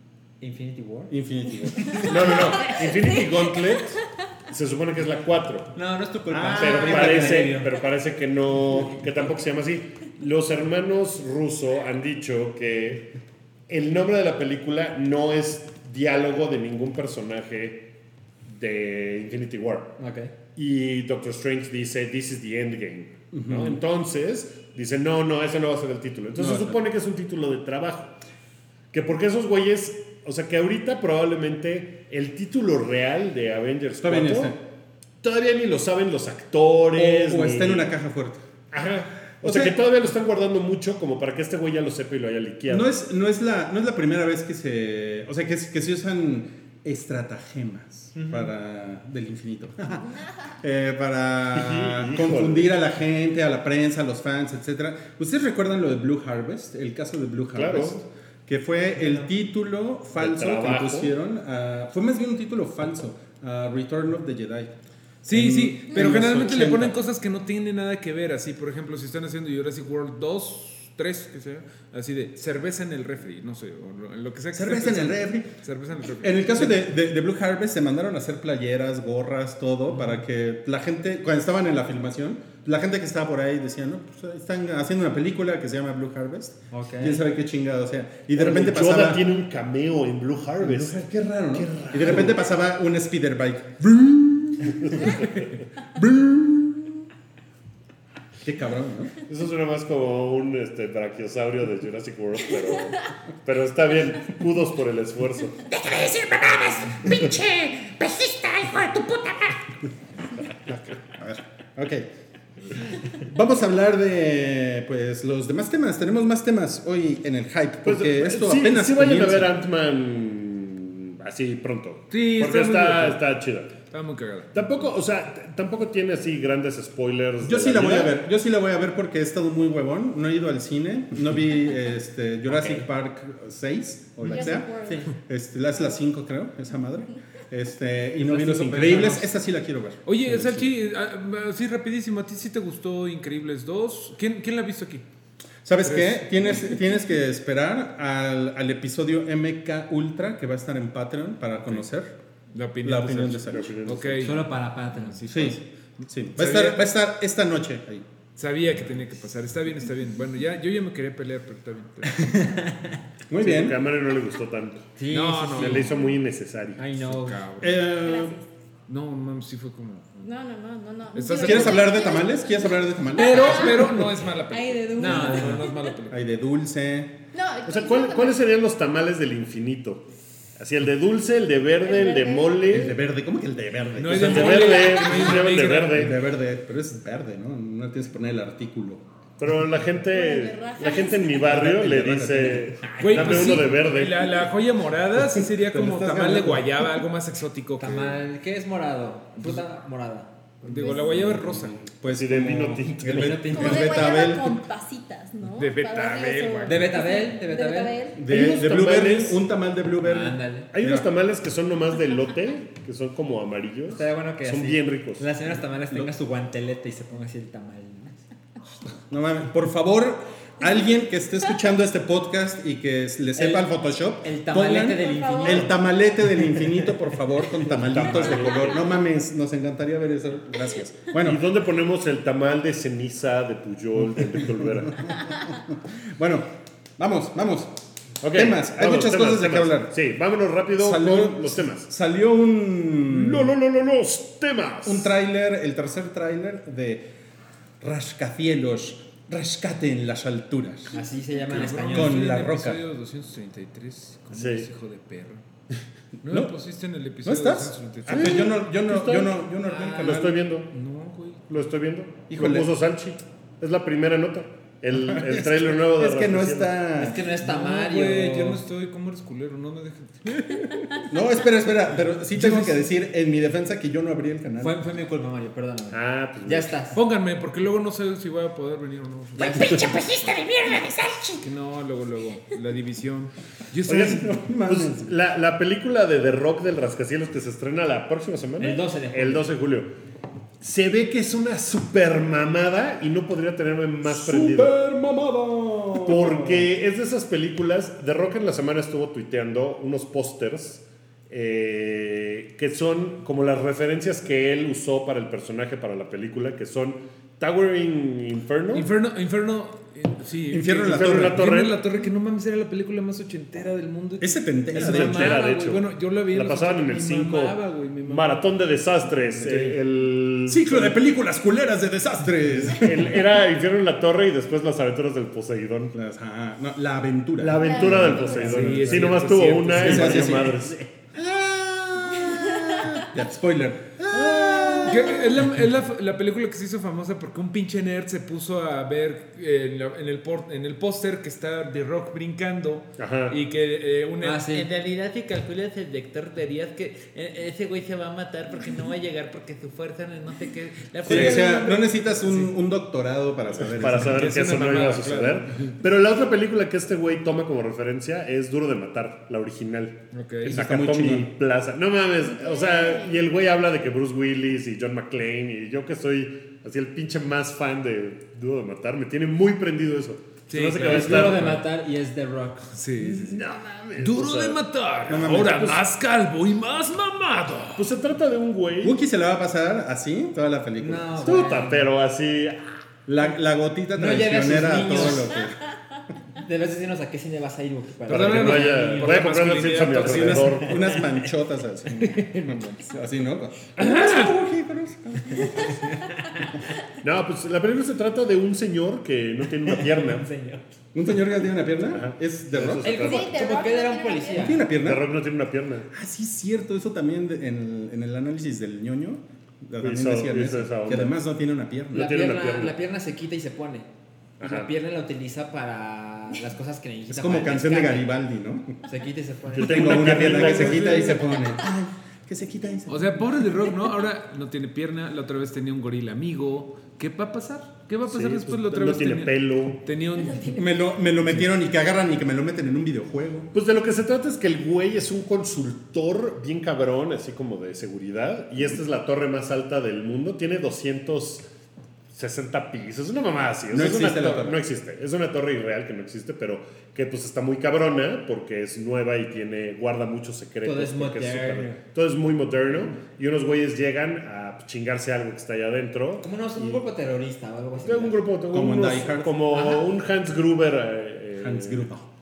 Infinity War. Infinity Gauntlet. No, no, no. Infinity Gauntlet se supone que es la 4. No, no es tu culpa. Ah, pero, primero parece, pero parece que no, que tampoco se llama así. Los hermanos Russo han dicho que el nombre de la película no es diálogo de ningún personaje de Infinity War. Ok. Y Doctor Strange dice, this is the endgame. ¿no? Entonces, dice, no, no, ese no va a ser el título. Entonces No, se supone que es un título de trabajo. Que porque esos güeyes, o sea, que ahorita probablemente el título real de Avengers Todavía ni 4 está. todavía ni lo saben los actores. O, o ni- está en una caja fuerte. Ajá. O, O sea, sea- que todavía lo están guardando mucho como para que este güey ya lo sepa y lo haya liqueado. No es, no es, la, no es la primera vez que se. O sea, que, es- que se usan estratagemas para, del infinito. Eh, para Híjole. confundir a la gente, a la prensa, a los fans, etc. ¿Ustedes recuerdan lo de Blue Harvest? El caso de Blue Claro. Harvest. Que fue el título falso que le trabajo. pusieron. a- fue más bien un título falso. a Return of the Jedi. Sí, En- sí, en pero los generalmente le 80. ponen cosas que no tienen nada que ver, así, por ejemplo, si están haciendo Jurassic World 2, 3, que sea, así de cerveza en el refri, no sé, o lo, lo que sea. que esté Cerveza en el pensando. refri. Cerveza en el refri. En el caso de, de- de Blue Harvest se mandaron a hacer playeras, gorras, todo, para que la gente, cuando estaban en la filmación, la gente que estaba por ahí decía, no, pues ahí están haciendo una película que se llama Blue Harvest. Ok. ¿Quién sabe qué chingado? O sea, y de repente Yoda pasaba... tiene un cameo en Blue Blue Harvest. Har- qué raro, ¿no? Y de repente pasaba un speeder bike. qué cabrón, ¿no? Eso suena más como un este, brachiosaurio de Jurassic World, pero, pero está bien. Kudos por el esfuerzo. Deja de decir mamadas, pinche pejista, hijo de tu puta madre. A ver, ok. Vamos a hablar de pues los demás temas. Tenemos más temas hoy en el hype Pues, porque esto sí, apenas sí vayan a comienza. ver Ant-Man así pronto. Sí, porque está muy está, divertido. está chida. Estaba muy cagada. Tampoco, o sea, t- tampoco tiene así grandes spoilers. Yo de sí la voy vida. a ver, yo sí la voy a ver porque he estado muy huevón, no he ido al cine, no vi este, Jurassic Park 6 o la que Jurassic sea, World. Sí. este, la es la 5 creo, esa madre, este, y no vi Los Los Cinco Increíbles, Peregrinos. esta sí la quiero ver. Oye, Salchi, ah, así rapidísimo, ¿a ti sí te gustó Increíbles 2? ¿Quién, quién la ha visto aquí? ¿Sabes qué? Tienes, tienes que esperar al, al episodio MK Ultra que va a estar en Patreon para conocer La opinión, la opinión de Salchi. Sergio. Ok, Solo para Patreon. Sí. Sí, sí, va a, estar, va a estar esta noche ahí. sabía que tenía que pasar, está bien, está bien. Bueno, ya, yo ya me quería pelear, pero está bien. está bien. Muy Sí, porque bien. a Mario no le gustó tanto. Sí, No, sí, no. Se le hizo muy innecesario. I know. Cabrón. Eh, Gracias. No, mames, sí fue como... No, no, no, no, no. ¿Estás- Digo, ¿Quieres ¿qué- hablar de qué- tamales? ¿Quieres hablar de tamales? Pero, pero no es mala película. Ay, de dulce. No, no, no es mala película. Hay de dulce. No, O sea, yo- ¿cuál- ¿cuáles serían los tamales del infinito? Así, el de dulce, el de verde, el de mole. El de verde, ¿cómo que el de verde? No O hay sea, el de mole, verde, no hay se llama el de negra. El verde. de verde, pero es verde, ¿no? No tienes que poner el artículo. Pero la gente, la gente en mi barrio El le de verde dice, Güey, dame pues uno sí, de y La, verde. la joya morada sí sería Te lo como estás tamal de ganando. guayaba, algo más exótico. que- Tamal. ¿Qué es morado? Fruta morada. Digo, la guayaba es rosa. Pues Y de como vino tinto. El, Vino bet- tinto. Como el de betabel. guayaba con pasitas, ¿no? De Para darle betabel, su- güey. ¿De Betabel? ¿De ¿De Betabel? betabel? Hay De, unos de blueberry, tamales. un tamal de blueberry. Ándale. Hay unos Mira. tamales que son nomás de lote, que son como amarillos. Estaría bueno que son así bien ricos. Las señoras tamales tenga su guantelete y se ponga así el tamal. ¿no? No mames, por favor, alguien que esté escuchando este podcast y que le sepa el, El- Photoshop, El tamalete pongan del por favor. infinito. el tamalete del infinito, por favor, con tamalitos de color. No mames, nos encantaría ver eso. Gracias. ¿Y Bueno, dónde ponemos el tamal de ceniza de Puyol, de Enrique Olvera? bueno, vamos, vamos. Ok, Temas, hay vamos, muchas temas, cosas de qué temas. hablar. Sí, vámonos rápido Salió- con los temas. Salió un No, no, no, no, los temas. Mm. un tráiler, el tercer tráiler de Rascacielos, rescate en las alturas. Ah, Así se llama en español. Con Estoy en la el roca. episodio 233 con Sí. ese hijo de perro. No, No. lo pusiste en el ¿No episodio estás? 233. Ah, pues yo no, yo no, yo no, yo no abrí el Lo canal. estoy viendo, No, güey. lo estoy viendo. Híjole. Lo puso Salchi. Es la primera nota. El, el trailer nuevo de Es que no Rascacielos. Es está. que no está No, Mario. güey, yo no estoy. ¿Cómo eres culero? No me dejes. No, espera, espera, pero sí tengo que decir en mi defensa que yo no abrí el canal. fue, fue mi culpa, Mario, perdóname. Ah, pues ya mira. estás. Pónganme, porque luego no sé si voy a poder venir o no. ¡Ay, pinche pusiste de mierda de Salchi! Que no, luego, luego. La división. Yo sé. Oigan, mames. pues, la, la película de The Rock del Rascacielos que se estrena la próxima semana. El 12 de julio. El 12 de julio. Se ve que es una super mamada y no podría tenerme más prendido. ¡Super mamada! Porque es de esas películas. The Rock en la semana estuvo tuiteando unos pósters eh, que son como las referencias que él usó para el personaje, para la película, que son Towering Inferno. Inferno, Inferno. eh, Sí. Infierno en Infierno en la la torre. Infierno en torre. la torre, que no mames, era la película más ochentera del mundo. Es setentera, Es de una hecho. mamada, Ochentera, de güey. hecho. Bueno, yo la vi. La los pasaban en el ochentas, me 5. mamaba, güey, me mamaba. Maratón de desastres. eh, El, Ciclo de películas culeras de desastres. El- era Infierno en la Torre y después las aventuras del Poseidón. Las- ah, no, la aventura. La aventura del Sí, Poseidón. Sí, es cierto, nomás es tuvo cierto, una sí, y sí, valió sí. madres. Ya, spoiler. Que es la, es la- la película que se hizo famosa porque un pinche nerd se puso a ver eh, en, la- en el por- en el póster que está The Rock brincando Ajá. y que eh, un Ah, sí. En realidad, si calculas el vector, verías que eh, ese güey se va a matar porque no va a llegar porque su fuerza no es no sé qué. La Sí, fuerza o sea, no necesitas un, un doctorado para saber Para eso. saber es que eso una no iba a mamada, suceder. Pero la otra película que este güey toma como referencia es Duro de Matar, la original. Ok. De Esa está muy Nakatomi chingona. Plaza. No mames. O sea, y el güey habla de que Bruce Willis y John McClane y yo que soy así el pinche más fan de Duro de Matar, me tiene muy prendido eso. Sí, Se me hace que claro. va a estar- Es duro de matar y es The Rock. Sí, sí, sí. No mames, Duro o sea, de matar. no mames, Ahora pues- más calvo y más mamado. Pues se trata de un güey. Wookiee se la va a pasar así toda la película. No, güey. Puta, pero así. La, la gotita No llega a sus traicionera a niños. todo lo que. De veces dinos a qué cine vas a ir, Wookie, para- Para que no haya. Por Voy la a comprar los Simpsons a mi masculinidad así unas, alrededor. unas manchotas así. así, ¿no? Wookiee, pero es- No, pues la película se trata de un señor que no tiene una pierna. Señor. ¿Un señor que tiene una pierna? Ajá. ¿Es de Eso rock? sí. El- trata. como- Sí, The como Rock que era un también era policía. ¿Tiene una pierna? The Rock no tiene una pierna. Ah, sí, es cierto. Eso también de- en, el, en el análisis del ñoño. También Hizo- decían hizo eso, esa onda. que además no tiene una pierna. La tiene una pierna, pierna. la pierna se quita y se pone. Y Ajá. la pierna la utiliza para las cosas que necesita. es como para el canción de rescate. Garibaldi, ¿no? Se quita y se Yo pone. Tengo una pierna que se que- quita y se pone. Ay, que se quita y se O sea, pobre de Rock, ¿no? Ahora no tiene pierna, la otra vez tenía un gorila amigo. ¿Qué va a pasar? ¿Qué va a pasar Sí, después? pues, la otra no vez tiene tenía- pelo. Tenía un Me lo, me lo metieron y que agarran y que me lo meten en un videojuego. Pues de lo que se trata es que el güey es un consultor bien cabrón, así como de seguridad. Y esta es la torre más alta del mundo. Tiene 260 pisos. Es una mamá así. o sea, No es una existe la to- torre. No existe. Es una torre irreal que no existe, pero que pues está muy cabrona porque es nueva y tiene guarda muchos secretos. Todo es porque moderno. súper- todo es muy moderno. Y unos güeyes llegan a chingarse algo que está allá adentro. Como no, es un grupo terrorista o algo así. Tengo un grupo, tengo Como en unos- Die Hard. como un Hans Gruber. eh, eh, Hans Gruber.